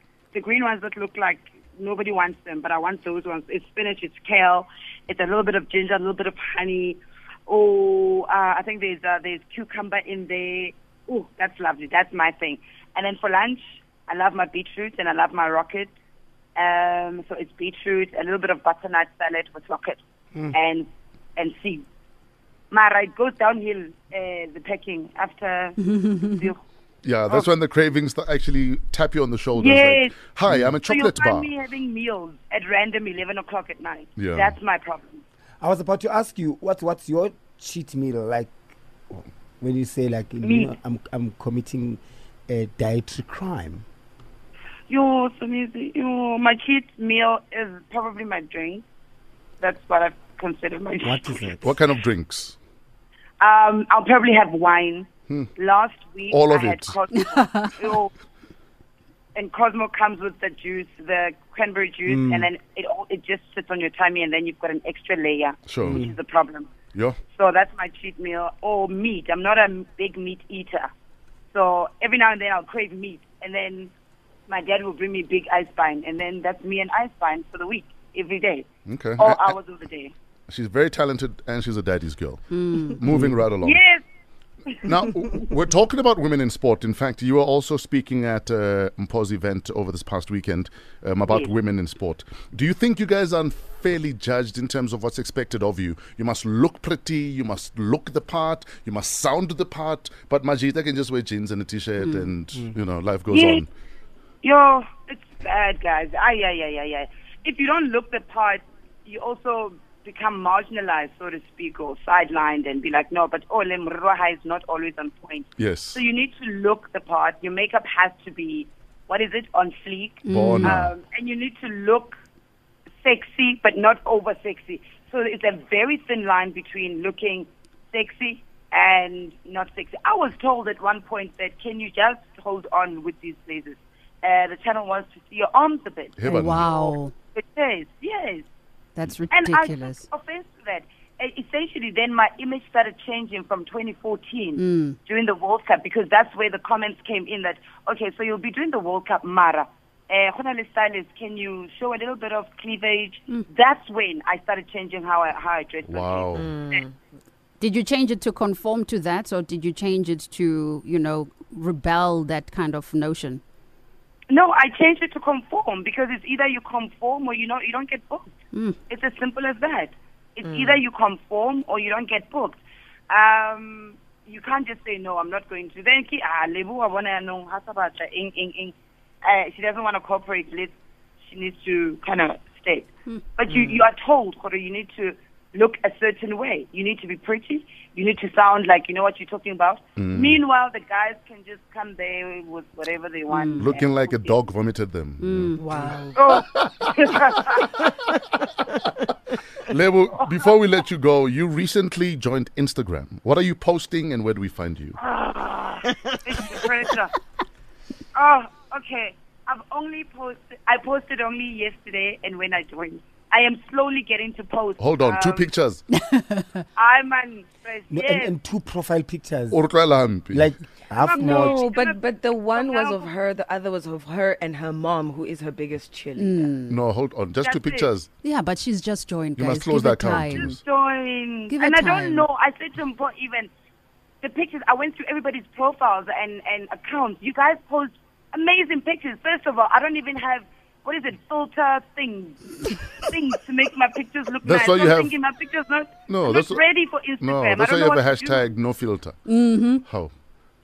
the green ones that look like nobody wants them, but I want those ones. It's spinach, it's kale, it's a little bit of ginger, a little bit of honey, Oh, uh, I think there's uh, there's cucumber in there. Oh, that's lovely. That's my thing. And then for lunch, I love my beetroot and I love my rocket. Um, so it's beetroot, a little bit of butternut salad with rocket, and and seeds. Mara, it goes downhill uh, the packing after. Yeah, that's when the cravings th- actually tap you on the shoulder. Oh. Yes. Like, Hi, I'm a chocolate so you'll chocolate find bar. me having meals at random 11 o'clock at night. Yeah. That's my problem. I was about to ask you what what's your cheat meal like when you say like you know, I'm I'm committing a dietary crime. Yo, Somizi, yo, my cheat meal is probably my drink. That's what I consider my What cheat. it? What kind of drinks? Um, I'll probably have wine. Last week, Hmm. All I of had it. Cosmo. Yo, and Cosmo comes with the juice, the cranberry juice, Hmm. and then it all, it just sits on your tummy, and then you've got an extra layer, Sure. which is a problem. Yeah. So that's my cheat meal. Or meat. I'm not a m- big meat eater. So every now and then I'll crave meat. And then my dad will bring me big ice pine. And then that's me and ice pine for the week, every day, Okay. all A- a- hours of the day. She's very talented and she's a daddy's girl. Moving right along. Yes. Now, we're talking about women in sport. In fact, you were also speaking at uh, Mpo's event over this past weekend um, about Yes. women in sport. Do you think you guys are unfairly judged in terms of what's expected of you? You must look pretty, you must look the part, you must sound the part, but Majita can just wear jeans and a t shirt and, you know, life goes Yeah. on. Yo, it's bad, guys. Ah, yeah, yeah, yeah, yeah. If you don't look the part, you also become marginalized, so to speak, or sidelined and be like, no, but Ole Mruaha is not always on point. Yes. So you need to look the part. Your makeup has to be, what is it, on fleek. Bona. Um, and you need to look sexy, but not over sexy. So it's a very thin line between looking sexy and not sexy. I was told at one point that can you just hold on with these blazers? Uh, the channel wants to see your arms a bit. Heaven. Wow, It says, yes. that's ridiculous. And ridiculous. I took offense to that. Essentially, then my image started changing from 2014 during the World Cup because that's where the comments came in that, okay, so you'll be doing the World Cup, Mara. Uh, stylist, can you show a little bit of cleavage? That's when I started changing how I, how I dress. my Wow. kids. Did you change it to conform to that, or did you change it to, you know, rebel that kind of notion? No, I changed it to conform because it's either you conform or you know you don't get booked. It's as simple as that. It's either you conform or you don't get booked. Um, you can't just say no. I'm not going to. Then ki ah lebu wa bona no hasabacha ing ing ing. Uh, she doesn't want to cooperate. Let she needs to kind of stay. But you you are told, Koro, you need to look a certain way. You need to be pretty. You need to sound like you know what you're talking about. Mm. Meanwhile, the guys can just come there with whatever they want. Mm. Looking like a cook it. dog vomited them. Mm, wow. Oh, Lebo, before we let you go, you recently joined Instagram. What are you posting and where do we find you? Ah, it's the pressure. Oh, okay. I've only posted. I posted only yesterday, and when I joined, I am slowly getting to post. Hold on, two Um, pictures. I'm on. Yes. No, and, and two profile pictures. Or utlwela hampi. like half No, more. but but the one was of her, the other was of her and her mom, who is her biggest cheerleader. No, hold on. Just two That's it. pictures. Yeah, but she's just joined, You guys. must close Give that account, time. please. join. Give and I time. don't know. I said to him, "But even the pictures, I went through everybody's profiles and, and accounts. You guys post amazing pictures. First of all, I don't even have, what is it, filter things, things to make my pictures look That's nice. why you I'm have- thinking my pictures not, No, are that's not ready for Instagram. No, I that's don't why you have a what to do. hashtag no filter. Mm-hmm. How?